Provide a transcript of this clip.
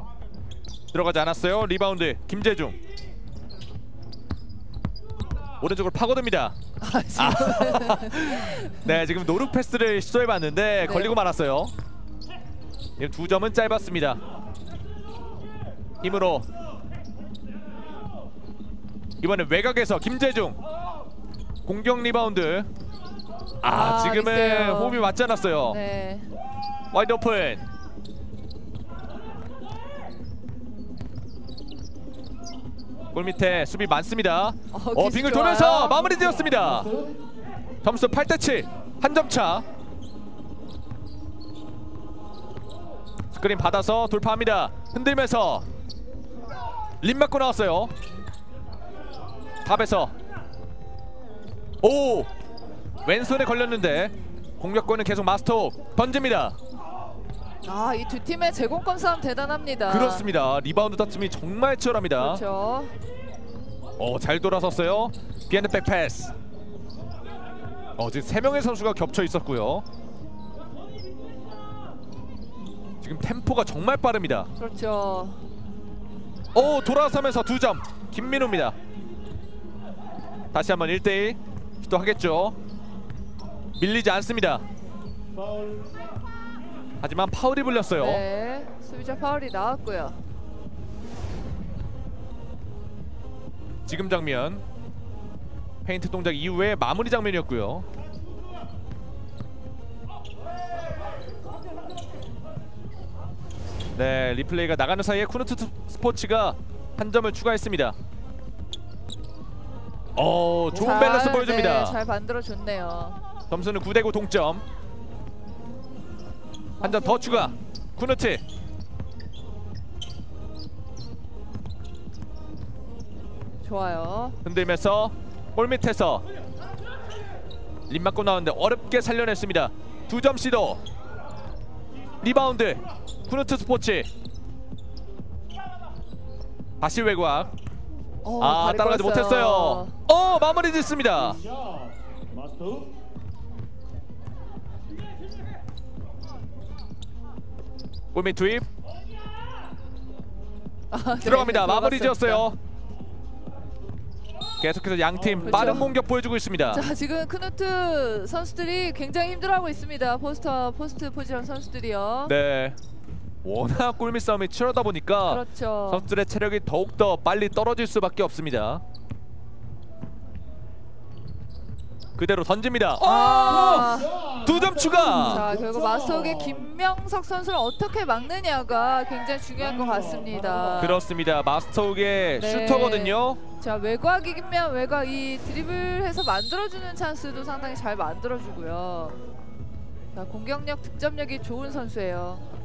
들어가지 않았어요. 리바운드 김재중 오른쪽으로 파고듭니다. 아, 지금 네 지금 노루 패스를 시도해봤는데 네. 걸리고 말았어요. 지금 두 점은 짧았습니다. 힘으로 이번엔 외곽에서 김재중 공격 리바운드. 아, 아, 지금은. 호흡이 맞지 않았어요. 네. 와이드 오픈. 골 밑에 수비 많습니다. 어, 어, 빙을 좋아요. 돌면서 마무리 지었습니다. 점수 8대 7. 한 점 차. 스크린 받아서 돌파합니다. 흔들면서 림 맞고 나왔어요. 탑에서 오 왼손에 걸렸는데 공격권은 계속 마스터 던집니다. 아, 이 두 팀의 제공권 싸움 대단합니다. 그렇습니다. 리바운드 다툼이 정말 치열합니다. 그렇죠. 어, 잘 돌아섰어요. 비엔드 백 패스. 어, 지금 세 명의 선수가 겹쳐 있었고요. 지금 템포가 정말 빠릅니다. 그렇죠. 오, 돌아서면서 두 점. 김민우입니다. 다시 한번 1대1 시도하겠죠. 밀리지 않습니다. 파울 하지만 파울이 불렸어요. 네. 수비자 파울이 나왔고요. 지금 장면 페인트 동작 이후에 마무리 장면이었고요. 네, 리플레이가 나가는 사이에 쿠누트 스포츠가 한 점을 추가했습니다. 어, 좋은 잘, 밸런스 보여줍니다. 네, 잘 만들어 줬네요. 점수는 9대 9 동점. 한 점 더 추가. 쿠누트. 좋아요. 흔들면서 골 밑에서 림 맞고 나오는데 어렵게 살려냈습니다. 두 점 시도. 리바운드. 쿠누트 스포츠. 다시 외곽. 어, 아 따라가지 걸었어요. 못했어요. 어 마무리 짓습니다. 골밑 투입 아, 네, 들어갑니다. 마무리. 지었어요. 계속해서 양팀 그렇죠. 빠른 공격 보여주고 있습니다. 자 지금 크누트 선수들이 굉장히 힘들어하고 있습니다. 포스터 포스트 포지션 선수들이요. 네. 워낙 골밑 싸움이 치열하다 보니까 그렇죠. 선수들의 체력이 더욱 더 빨리 떨어질 수밖에 없습니다. 그대로 던집니다. 아. 두 점 추가. 자 결국 마스터의 김명석 선수를 어떻게 막느냐가 굉장히 중요한 것 같습니다. 그렇습니다. 마스터욱의 네. 슈터거든요. 자 외곽이면 외곽 이 드리블해서 만들어주는 찬스도 상당히 잘 만들어주고요. 자 공격력 득점력이 좋은 선수예요.